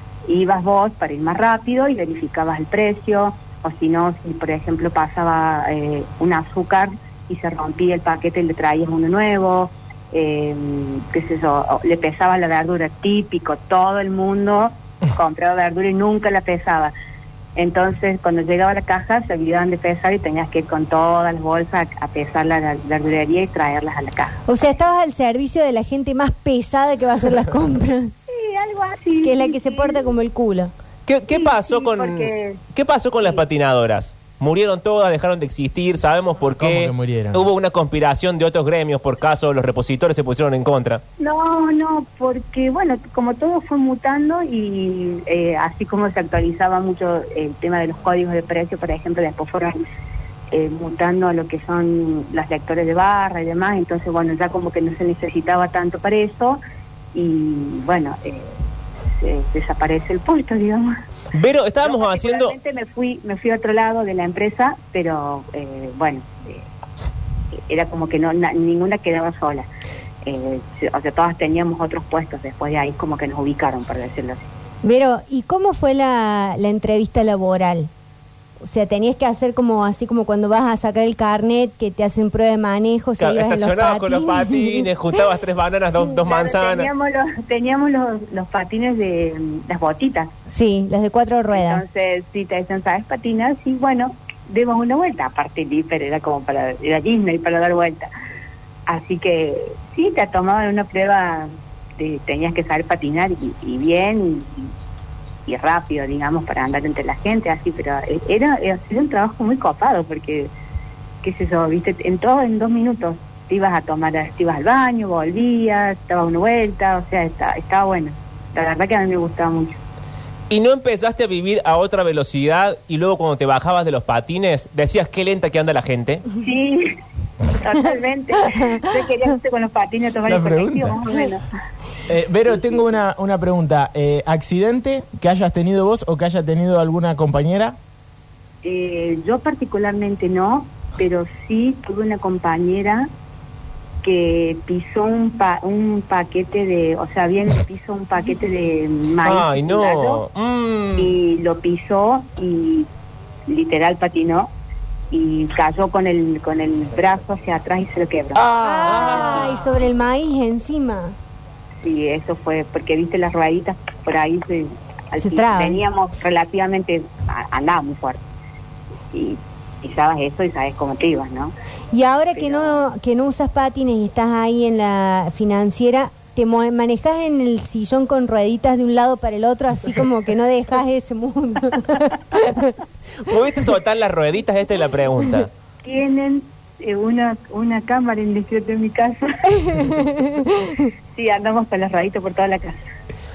ibas vos para ir más rápido y verificabas el precio. O si no, si por ejemplo pasaba eh, un azúcar y se rompía el paquete, le traías uno nuevo. Eh, ¿Qué es eso? Le pesaba la verdura, típico, todo el mundo compraba verdura y nunca la pesaba. Entonces, cuando llegaba a la caja, se olvidaban de pesar y tenías que ir con todas las bolsas a pesar la la verdulería y traerlas a la caja. O sea, estabas al servicio de la gente más pesada que va a hacer las compras, Sí, algo así. que es la que se porta como el culo. ¿Qué, qué Sí, pasó sí, con porque- qué pasó con las patinadoras? Murieron todas, dejaron de existir, sabemos por ¿Cómo qué. que murieron? Hubo una conspiración de otros gremios, por caso, los repositores se pusieron en contra. No, no, porque bueno, como todo fue mutando y eh, así como se actualizaba mucho el tema de los códigos de precio, por ejemplo, después fueron eh, mutando a lo que son las lectores de barra y demás, entonces bueno, ya como que no se necesitaba tanto para eso y bueno, eh, se- desaparece el puesto, digamos. Pero estábamos Yo haciendo... particularmente me fui me fui a otro lado de la empresa pero eh, bueno eh, era como que no na- ninguna quedaba sola Eh, o sea todas teníamos otros puestos después de ahí como que nos ubicaron por decirlo así Vero, ¿y cómo fue la, la entrevista laboral? O sea, tenías que hacer como así como cuando vas a sacar el carnet, que te hacen prueba de manejo, o sea, Claro, ibas en los estacionabas con los patines, juntabas tres bananas, dos, dos Claro, manzanas. teníamos los teníamos los, los patines de mm, las botitas Sí, las de cuatro ruedas. entonces si te dicen sabes patinar sí bueno demos una vuelta aparte pero era como para era Disney para dar vuelta así que sí te tomaban una prueba de- tenías que saber patinar y, y bien y, y rápido digamos para andar entre la gente así pero e- era, era era un trabajo muy copado porque qué sé yo viste en todo en dos minutos te ibas a tomar te ibas al baño volvías te dabas una vuelta o sea está- estaba bueno la verdad que a mí me gustaba mucho Y no empezaste a vivir a otra velocidad y luego cuando te bajabas de los patines decías qué lenta que anda la gente. Sí, totalmente. Yo quería irse con los patines a tomar La el colectivo, pregunta. más o menos. Eh, Vero, tengo una, una pregunta. Eh, ¿Accidente que hayas tenido vos o que haya tenido alguna compañera? Eh, yo particularmente no, pero sí tuve una compañera que pisó un, pa- un paquete de, o sea, bien pisó un paquete de maíz. Ay, un gallo, no. Mm. y lo pisó y literal patinó y cayó con el con el brazo hacia atrás y se lo quebró. Ah, y sobre el maíz encima. y eso fue porque viste las rueditas por ahí se, al Se fin- traban. veníamos relativamente a- andábamos fuerte y pisabas eso y sabes cómo te ibas no Y ahora que Pero- no que no usas patines y estás ahí en la financiera, te mo- manejas en el sillón con rueditas de un lado para el otro, así como que no dejas ese mundo. ¿Pudiste soltar las rueditas? Esta es la pregunta. tienen eh, una una cámara en discreto en mi casa sí andamos con las rueditas por toda la casa